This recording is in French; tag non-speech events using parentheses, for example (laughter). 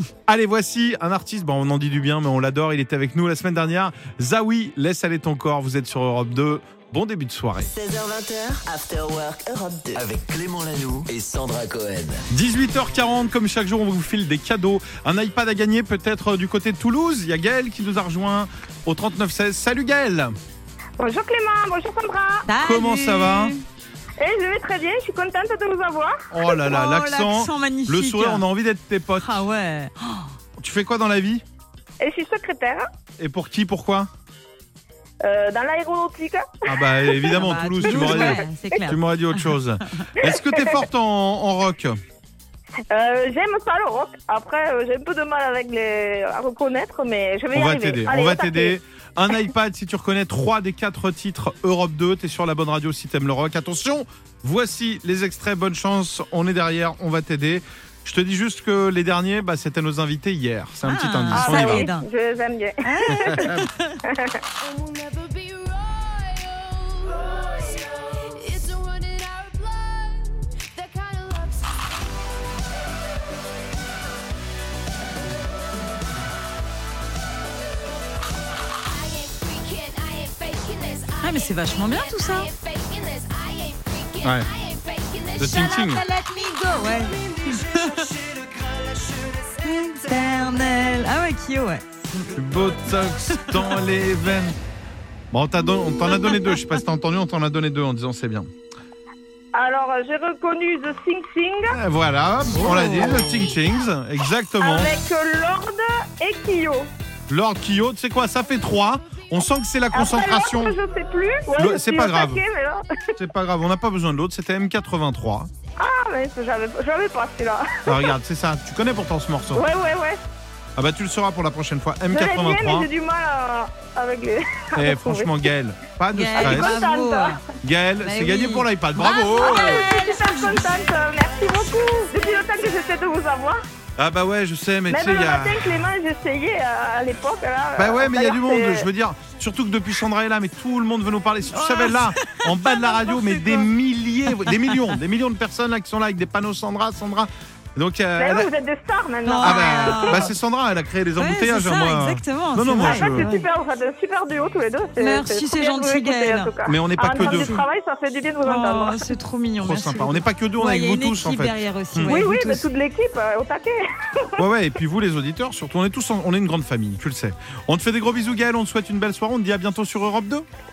Allez, voici un artiste. Bon, on en dit du bien, mais on l'adore. Il était avec nous la semaine dernière. Zawi, laisse aller ton corps. Vous êtes sur Europe 2. Bon début de soirée. 16h20, After Work Europe 2. Avec Clément Lanoux et Sandra Cohen. 18h40, comme chaque jour, on vous file des cadeaux. Un iPad à gagner, peut-être euh, du côté de Toulouse. Il y a Gaël qui nous a rejoint au 3916. Salut Gaël Bonjour Clément, bonjour Sandra. Salut. Comment ça va Oh, Et Eh, je vais très bien, je suis contente de vous avoir. Oh là là, Oh, l'accent, magnifique. le sourire, on a envie d'être tes potes. Ah ouais. Oh, Tu fais quoi dans la vie Et je suis secrétaire Et pour qui Pourquoi euh, dans l'aéronautique. Ah bah évidemment, bah, Toulouse, tu m'aurais dit, ouais, c'est clair. tu m'aurais dit autre chose. Est-ce que (laughs) t'es forte en, en rock Euh, J'aime ça le rock. Après, euh, j'ai un peu de mal avec les... à reconnaître, mais je vais y On va arriver. t'aider, Allez, on va au taquet. t'aider. Un iPad, si tu reconnais 3 des 4 titres Europe 2, t'es sur la bonne radio si t'aimes le rock. Attention, voici les extraits, bonne chance, on est derrière, on va t'aider. Je te dis juste que les derniers, bah, c'était nos invités hier. C'est un Ah, petit indice, Ah, on y ça va. y oui, va. je aime bien. Ah, And we'll never be royal. It's a run in our blood. That kind of love's I ain't freaking, I ain't faking this. I Ah, mais c'est vachement bien tout ça. ain't faking this. I ain't freaking, Ouais. I ain't faking this. Le Shut Ting up Ting. and let me go. Ouais. Éternel. Ah ouais, Kyo, ouais. Du Botox dans les veines. Bon, on t'a don- on t'en a donné deux. Je sais pas si t'as entendu, on t'en a donné deux en disant c'est bien. Alors, euh, j'ai reconnu The Sing Sing Euh, Voilà, on l'a dit, le Ting Tings, exactement. avec euh, Lord et Kyo. Lord Kyo, tu sais quoi, ça fait trois. On sent que c'est la Après, concentration. l'autre, je sais plus. Ouais, Le- je c'est suis pas au grave. taquet, mais là- (laughs) C'est pas grave, on n'a pas besoin de l'autre, c'était M83. Ah, mais c'est- j'avais j'avais pas celui-là. Ah, regarde, c'est ça, tu connais pourtant ce morceau. Ouais, ouais, ouais. Ah bah tu le sauras pour la prochaine fois, Je l'ai bien, mais j'ai M83. du mal à- avec les. à Et retrouver. franchement, Gaël, pas de Gaël, Bah stress. bravo. Contente. Gaël, Bah c'est oui. gagné pour l'iPad, bravo (laughs) Je suis super contente, merci beaucoup. Depuis le temps que j'essaie de vous avoir. Ah bah ouais, je sais, mais tu Même sais, le il y a... matin, Clément, j'essayais euh, à, à l'époque. là, Bah ouais, euh, mais il y a d'ailleurs, du monde, c'est- je veux dire, surtout que depuis Sandra est là, mais tout le monde veut nous parler. Si tu Oh, savais là, en bas de la radio, mais des milliers, des millions, des millions de personnes là qui sont là avec des panneaux Sandra, Sandra. Donc, euh, Bah elle oui, a- vous êtes des stars maintenant. Non. ah bah, Ah. bah, c'est Sandra, elle a créé les Ouais, embouteillages. c'est hein, ça, moi. exactement. Non, c'est non, moi, Ah, vrai. ça, c'est je- super, vous faites un super duo tous les deux. c'est- Merci, c'est trop bien de vous gentil, écouter, Gaël. en tout cas. Mais on n'est pas En que train deux. du travail, ça fait du bien de vous Oh, entendre. c'est trop mignon. Trop merci sympa. beaucoup. On n'est pas que deux, on Ouais, est il y a avec une vous tous en équipe fait. derrière aussi. Mm. ouais, Oui, vous oui, tous. mais toute l'équipe euh, au taquet. Ouais, ouais, et puis vous les auditeurs, surtout, on est tous, en- on est une grande famille, tu le sais. On te fait des gros bisous, Gaël, on te souhaite une belle soirée, on te dit à bientôt sur Europe 2.